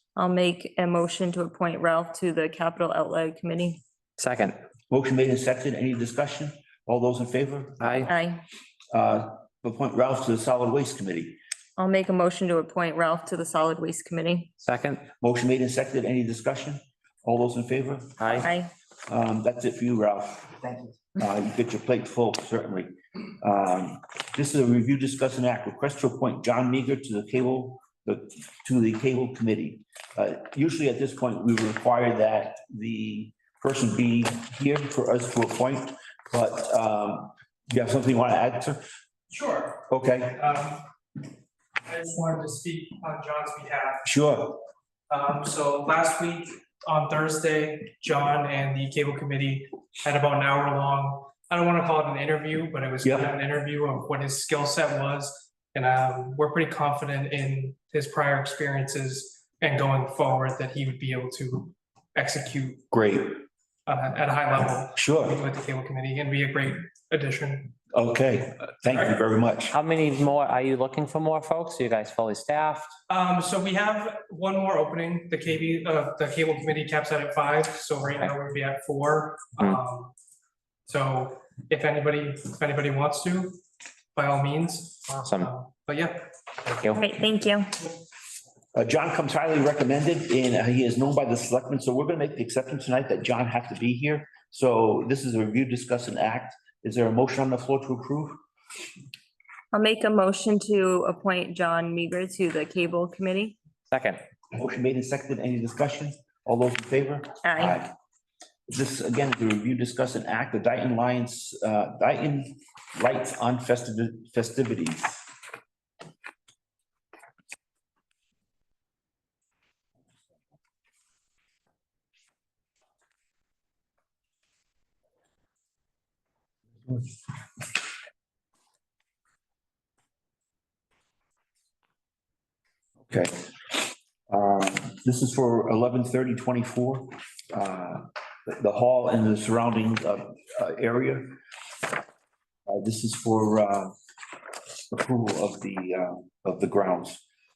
I'll make a motion to appoint Ralph to the Capital Outlay Committee. Second, Motion made and seconded. Any discussion? All those in favor? aye. Aye. Uh, appoint Rouse to the Solid Waste Committee. I'll make a motion to appoint Ralph to the Solid Waste Committee. Second, Motion made and seconded. Any discussion? All those in favor? aye. Aye. Um, that's it for you, Ralph. Thank you. Uh, you get your plate full, certainly. Um, this is a review, discuss and act request to appoint John Meager to the cable, the, to the cable committee. Uh, usually at this point, we require that the person be here for us to appoint, but, um, you have something you want to add, sir? Sure. Okay, um, I just wanted to speak on John's behalf. sure. Um, So last week, on Thursday, John and the cable committee had about an hour long, I don't want to call it an interview, but it was kind of an interview of what his skill set was. And um, we're pretty confident in his prior experiences and going forward that he would be able to execute Great, uh, at a high level sure. with the cable committee and be a great addition. Okay, thank you very much. How many more, are you looking for more folks? Are you guys fully staffed? Um, so we have one more opening, the KB, uh, the cable committee caps out at five, so right now we'd be at four. Hmm. Um, so if anybody, if anybody wants to, by all means. Awesome. Um, But yeah, Thank you. Great, thank you. Uh, John comes highly recommended and uh, he is known by the selectmen, so we're gonna make the exception tonight that John has to be here. So this is a review, discuss and act. Is there a motion on the floor to approve? I'll make a motion to appoint John Meager to the Cable Committee. Second, Motion made and seconded. Any discussion? All those in favor? Aye. This again, is the review, discuss and act, the Dayton Lions, uh, Dayton Lights on Festivi- festivities. Okay. Um, This is for eleven thirty twenty-four, uh, the hall and the surrounding uh, uh, area. Uh, This is for uh, approval of the, uh, of the grounds.